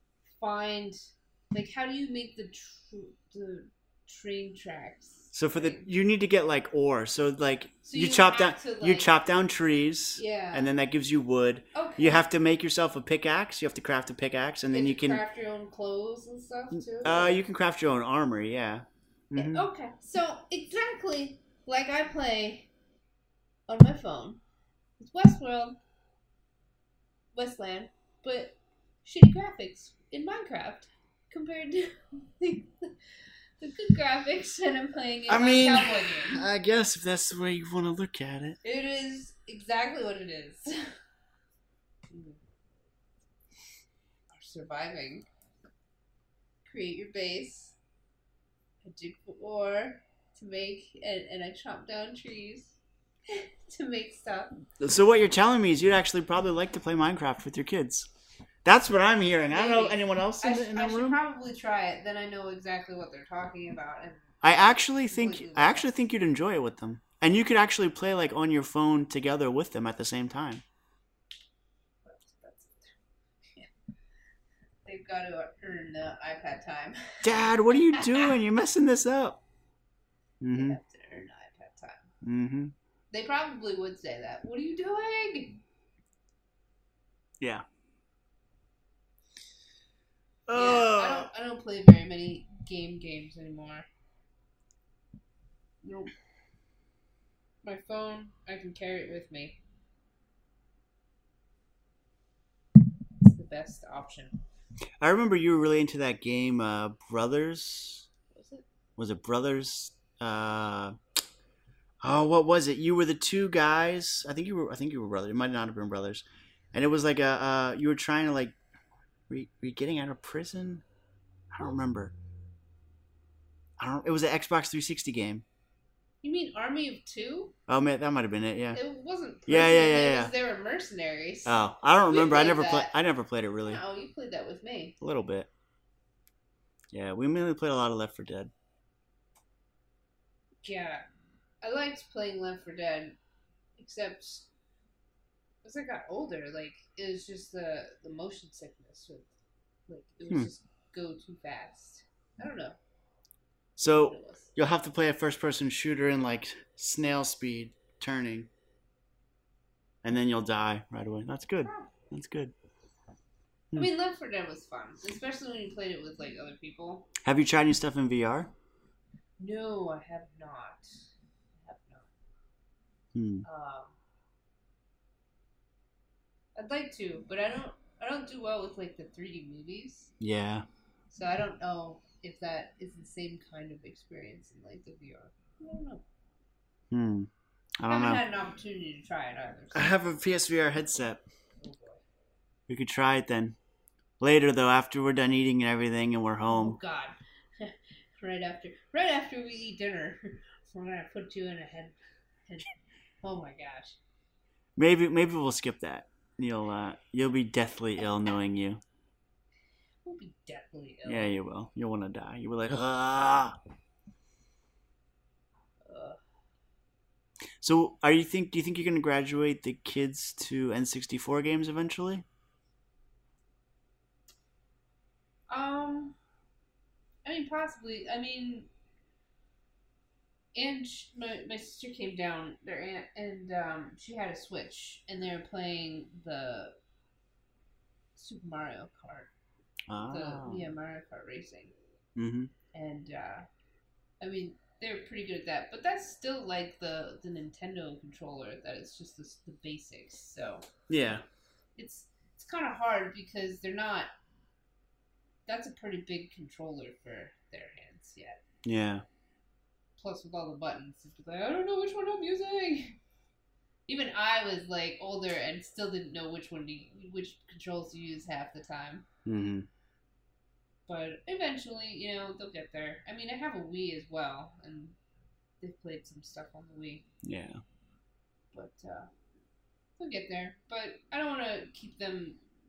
find like how do you make the tr- the train tracks? So for the right? you need to get like ore. So like So you, you chop down have to, you like- chop down trees, yeah, and then that gives you wood. okay. You have to make yourself a pickaxe. You have to craft a pickaxe, and then you can craft your own clothes and stuff too. uh you can craft your own armor. Yeah. Mhm. Okay, so exactly like I play on my phone, it's Westworld, Westland, but shitty graphics in Minecraft compared to the, the good graphics that I'm playing in I my mean, cowboy game. I guess if that's the way you want to look at it. It is exactly what it is. We're surviving. Create your base. I dig for ore to make, and, and I chop down trees to make stuff. So what you're telling me is you'd actually probably like to play Minecraft with your kids. That's what I'm hearing. I don't know Maybe. anyone else in, I, the, sh- in I that should room. probably try it. Then I know exactly what they're talking about. And I actually think Completely I actually think you'd enjoy it with them, and you could actually play like on your phone together with them at the same time. that's, they've got to earn the iPad time. Dad, what are you doing? You're messing this up. They Mm-hmm. have to earn the iPad time. Mm-hmm. They probably would say that. What are you doing? Yeah. Yeah, Oh. I don't I don't play very many game games anymore. Nope. My phone, I can carry it with me. It's the best option. I remember you were really into that game, uh, Brothers. What was it? Was it Brothers? Uh, oh, what was it? You were the two guys. I think you were. I think you were brothers. It might not have been brothers. And it was like a. Uh, you were trying to like. Were you, were you getting out of prison? I don't remember. I don't. It was an Xbox 360 game. You mean Army of Two? Oh man, that might have been it. Yeah. It wasn't. Yeah, yeah, prisoners, yeah, it yeah. was- They were mercenaries. Oh, I don't We remember. I played never played. that. I never played it really. No, you played that with me. A little bit. Yeah, we mainly played a lot of Left for Dead. Yeah, I liked playing Left 4 Dead, except as I got older, like it was just the the motion sickness with like it was Hmm. just go too fast. I don't know. So what it was. you'll have to play a first-person shooter in like snail speed, turning, and then you'll die right away. That's good. That's good. I Hmm. mean, Left 4 Dead was fun, especially when you played it with like other people. Have you tried new stuff in VR? No, I have not. I have not. Hmm. Um, I'd like to, but I don't. I don't do well with like the 3D movies. Yeah. So I don't know if that is the same kind of experience in like the VR. I don't know. Hmm. I I, don't haven't know. had an opportunity to try it either. so- I have a PSVR headset. Oh, boy. We could try it then. Later though, after we're done eating and everything, and we're Oh home. God! right after, right after we eat dinner, we're gonna put you in a head. head oh my gosh! Maybe maybe we'll skip that. You'll uh, you'll be deathly ill knowing you. We'll be deathly ill. Yeah, you will. You'll want to die. You were like, ah. Ugh. So, are you think? Do you think you're gonna graduate the kids to N64 games eventually? Um, I mean, possibly. I mean, and sh- my my sister came down their aunt, and um, she had a Switch, and they were playing the Super Mario Kart, the Ah. yeah Mario Kart Racing, hmm and uh, I mean they're pretty good at that, but that's still like the the Nintendo controller that it's just the, the basics, so Yeah. it's it's kind of hard because they're not. That's a pretty big controller for their hands yet. Yeah. Plus, with all the buttons, it's just like I don't know which one I'm using. Even I was like older and still didn't know which one to, which controls to use half the time. hmm But eventually, you know, they'll get there. I mean, I have a Wii as well, and they've played some stuff on the Wii. Yeah. but uh, they'll get there. But I don't want to keep them